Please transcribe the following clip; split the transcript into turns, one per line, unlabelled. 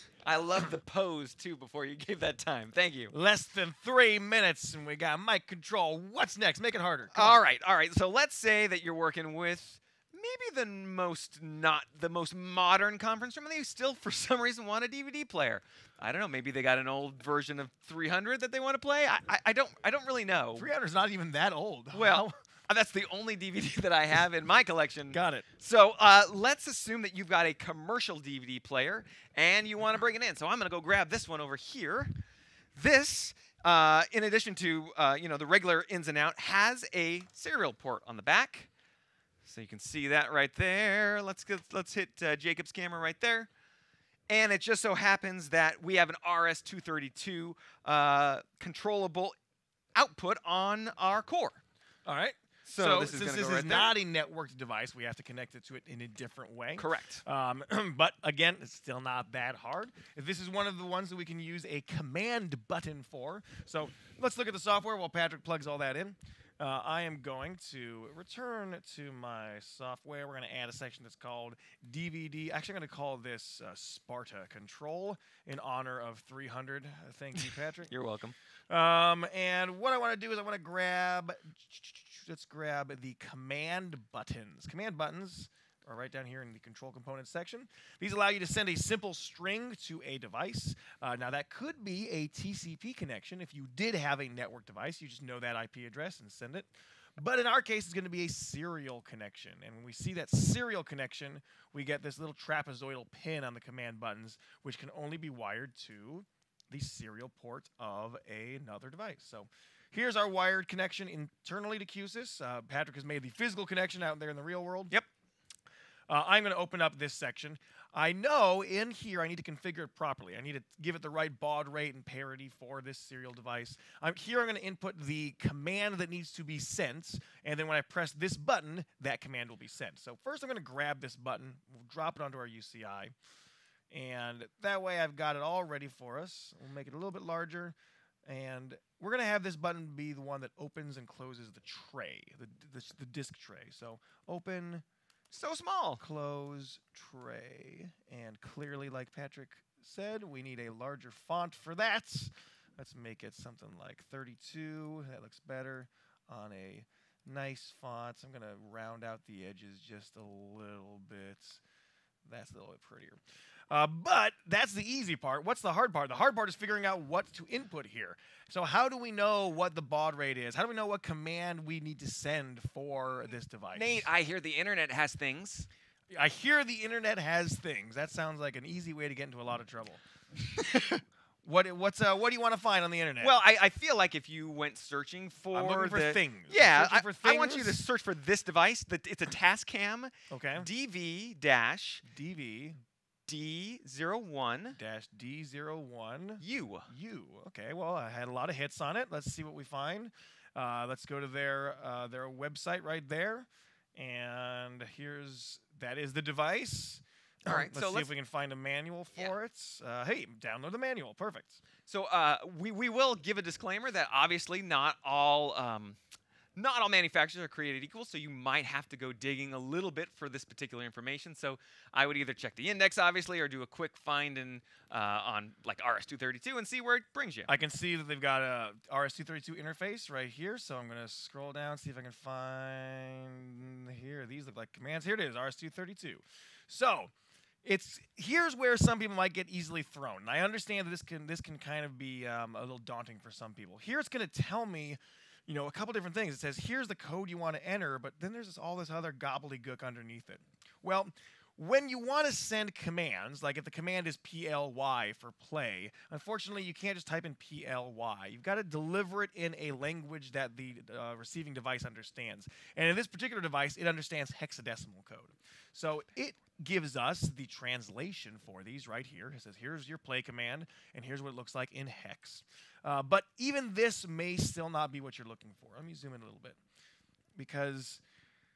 I love the pose, too, before you gave that time. Thank you.
Less than three minutes, and we got mic control. What's next? Make it harder. Come
All
on.
right, all right. So let's say that you're working with maybe the most not the most modern conference room, and they still, for some reason, want a DVD player. I don't know. Maybe they got an old version of 300 that they want to play. I, I, I don't I don't really know.
300 is not even that old.
Well, that's the only DVD that I have in my collection.
got it.
So uh, let's assume that you've got a commercial DVD player and you want to bring it in. So I'm going to go grab this one over here. This, uh, in addition to uh, you know the regular ins and out, has a serial port on the back. So you can see that right there. Let's get, let's hit uh, Jacob's camera right there. And it just so happens that we have an RS-232 uh, controllable output on our core.
All right.
So,
So,
this
since
to
this
go
is
right there.
not a networked device, we have to connect it to it in a different way.
correct.
Um, but again, it's still not that hard. This is one of the ones that we can use a command button for. So let's look at the software while Patrick plugs all that in. Uh, I am going to return to my software. We're going to add a section that's called DVD. Actually, I'm going to call this uh, Sparta Control in honor of 300. Uh, Thank you, Patrick.
You're welcome.
Um, and what I want to do is I want to grab, let's grab the command buttons. Command buttons are right down here in the control components section. These allow you to send a simple string to a device. Uh, now that could be a TCP connection. If you did have a network device, you just know that IP address and send it. But in our case, it's going to be a serial connection. And when we see that serial connection, we get this little trapezoidal pin on the command buttons, which can only be wired to the serial port of another device. So here's our wired connection internally to QSYS. Uh, Patrick has made the physical connection out there in the real world.
Yep.
Uh, I'm going to open up this section. I know in here I need to configure it properly. I need to give it the right baud rate and parity for this serial device. I'm, here I'm going to input the command that needs to be sent, and then when I press this button, that command will be sent. So first I'm going to grab this button, we'll drop it onto our UCI, and that way I've got it all ready for us. We'll make it a little bit larger, and we're going to have this button be the one that opens and closes the tray, the, the, the disk tray. So open
So small.
close tray. And clearly, like Patrick said, we need a larger font for that. Let's make it something like 32. That looks better on a nice font. I'm going to round out the edges just a little bit. That's a little bit prettier. Uh, but that's the easy part. What's the hard part? The hard part is figuring out what to input here. So, how do we know what the baud rate is? How do we know what command we need to send for this device?
Nate, I hear the internet has things.
I hear the internet has things. That sounds like an easy way to get into a lot of trouble. what what's uh, what do you want to find on the internet?
Well, I, I feel like if you went searching for
I'm looking for
the
things.
Yeah, I,
for
I want you to search for this device. The, it's a Tascam
okay.
DV dash
DV
D01
dash D01
U.
U. Okay. Well, I had a lot of hits on it. Let's see what we find. Uh, let's go to their uh, their website right there, and here's that is the device.
All right, Um,
Let's
so
see
let's-
if we can find a manual
Yeah.
for it. Uh, hey, download the manual. Perfect.
So uh, we, we will give a disclaimer that obviously not all um, not all manufacturers are created equal, so you might have to go digging a little bit for this particular information. So I would either check the index, obviously, or do a quick find in uh, on like RS232 and see where it brings you.
I can see that they've got a RS232 interface right here, so I'm gonna scroll down, see if I can find here. These look like commands. Here it is, RS232. So it's here's where some people might get easily thrown. And I understand that this can this can kind of be um, a little daunting for some people. Here it's gonna tell me. You know, a couple different things. It says, here's the code you want to enter, but then there's this, all this other gobbledygook underneath it. Well, when you want to send commands, like if the command is ply for play, unfortunately you can't just type in ply. You've got to deliver it in a language that the uh, receiving device understands. And in this particular device, it understands hexadecimal code. So it gives us the translation for these right here. It says, here's your play command, and here's what it looks like in hex. Uh, but even this may still not be what you're looking for. Let me zoom in a little bit. Because